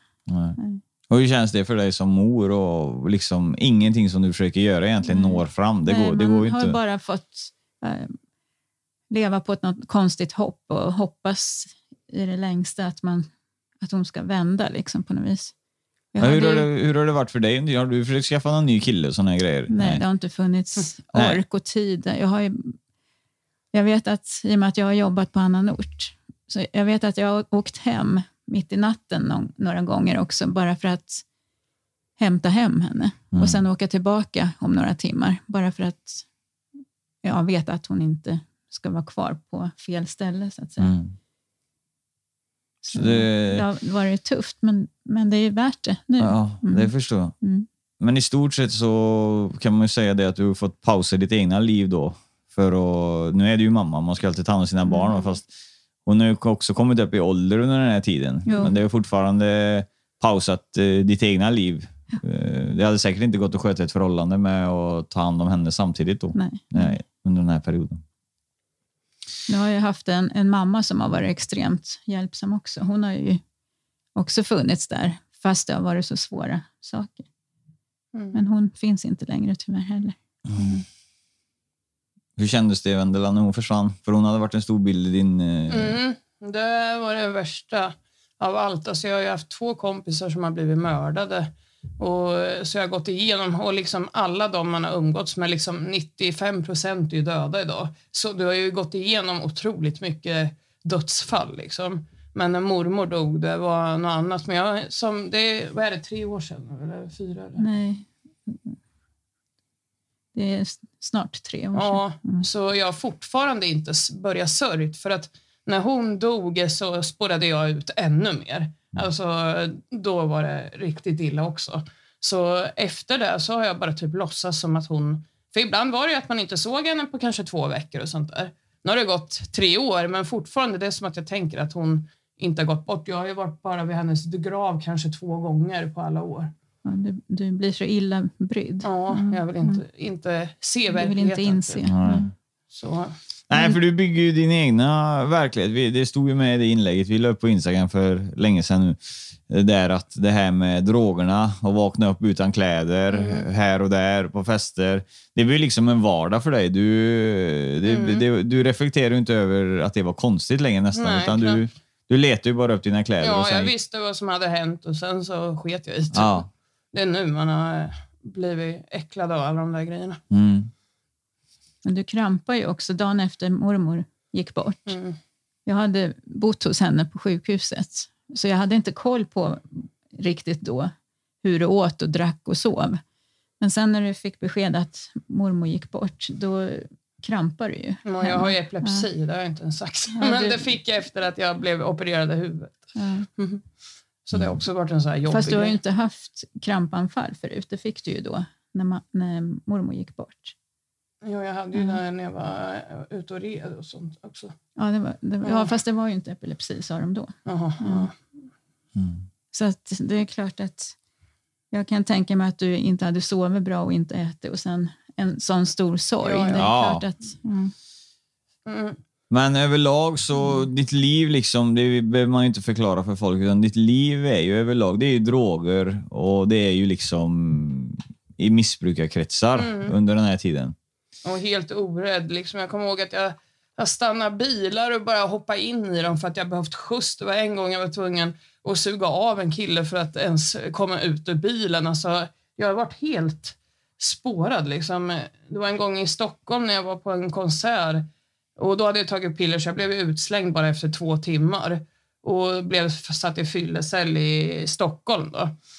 Nej. Nej. Och hur känns det för dig som mor och liksom ingenting som du försöker göra egentligen når fram? Det Nej, går, det man går ju har inte. bara fått eh, leva på ett något konstigt hopp och hoppas i det längsta att, man, att hon ska vända liksom, på något vis. Ja, hur, har det, hur har det varit för dig? Har du försökt skaffa någon ny kille såna här grejer? Nej, det har inte funnits Nej. ork och tid. Jag, har ju, jag vet att i och med att jag har jobbat på annan ort, så jag vet att jag har åkt hem mitt i natten någon, några gånger också, bara för att hämta hem henne Mm. och sen åka tillbaka om några timmar, bara för att jag vet att hon inte ska vara kvar på fel ställe, så att säga. Mm. Så det- det har varit tufft, men, men det är värt det nu. Ja, det Mm. förstår jag. Mm. Men i stort sett så kan man ju säga det att du har fått pausa ditt egna liv då. För att, nu är du ju mamma, man ska alltid ta hand om sina barn. Mm. Fast hon har också kommit upp i ålder under den här tiden. Jo. Men det är fortfarande pausat eh, ditt egna liv. Eh, det hade säkert inte gått att sköta ett förhållande med att ta hand om henne samtidigt då. Nej. Nej, under den här perioden. Nu har jag haft en, en mamma som har varit extremt hjälpsam också. Hon har ju också funnits där, fast det har varit så svåra saker. Mm. Men hon finns inte längre tyvärr heller. Hur kändes det Vendela när hon försvann? För hon hade varit en stor bild i din... eh, Mm, det var det värsta av allt. Alltså jag har ju haft två kompisar som har blivit mördade. Och, så jag har gått igenom, och liksom alla de man har umgåtts med, liksom 95 procent är ju döda idag. Så du har ju gått igenom otroligt mycket dödsfall. Liksom. Men när mormor dog, det var något annat. Men jag, som, det, vad är det, tre år sedan? Eller fyra? Eller? Nej. Det är snart tre år sedan. Ja, Mm. så jag har fortfarande inte börjat sörjt för att när hon dog så spårade jag ut ännu mer. Alltså, då var det riktigt illa också. Så efter det så har jag bara typ låtsats som att hon... För ibland var det ju att man inte såg henne på kanske två veckor och sånt där. Nu har det gått tre år, men fortfarande det är som att jag tänker att hon inte har gått bort. Jag har ju varit bara vid hennes grav kanske två gånger på alla år. Ja, du, du blir så illa brydd. Ja, jag vill inte, inte se Du verkligheten. vill inte inse. typ. Nej. Så, Nej, för du bygger ju din egna verklighet. Vi- Det stod ju med i det inlägget vi la upp på Instagram för länge sedan nu. Det Där att det här med drogerna och vakna upp utan kläder Mm. här och där på fester. Det blir liksom en vardag för dig. Du, det, Mm. det, du reflekterar ju inte över att det var konstigt längre nästan. Nej, utan du, du letar ju bara upp dina kläder. och Ja, sen, jag visste vad som hade hänt och sen så sket jag i det. Ja. Det är nu man har blivit äcklad av alla de där grejerna. Mm. Men du krampar ju också dagen efter mormor gick bort. Mm. Jag hade bott hos henne på sjukhuset, så jag hade inte koll på riktigt då hur du åt och drack och sov. Men sen när du fick besked att mormor gick bort, då krampar du ju. Och jag har ju epilepsi, det har jag inte ens sagt. Ja, Men du- det fick jag efter att jag blev opererad i huvudet. Ja. Så det har också varit en så här jobbig Fast du har ju inte haft krampanfall förut, det fick du ju då när, ma- när mormor gick bort. Ja, jag hade ju det när jag var eh, ute och red och sånt också. Ja, det var, det, var- ja, fast det var ju inte epilepsi sa de då. Jaha, ja. Så att det är klart att jag kan tänka mig att du inte hade sovit bra och inte ätit och sen en sån stor sorg. Ja, ja. Det är Ja. klart att, mm. Mm. Men överlag så, ditt liv liksom, det behöver man ju inte förklara för folk, utan ditt liv är ju överlag, det är ju droger och det är ju liksom i missbrukarkretsar under den här tiden. Och helt orädd. Liksom, jag kommer ihåg att jag, jag stannade bilar och bara hoppade in i dem för att jag behövt skjuts. Det var en gång jag var tvungen att suga av en kille för att ens komma ut ur bilen. Alltså, jag har varit helt spårad. Liksom. Det var en gång i Stockholm när jag var på en konsert och då hade jag tagit piller så jag blev utslängd bara efter två timmar och blev satt i fyllecell i Stockholm. Då.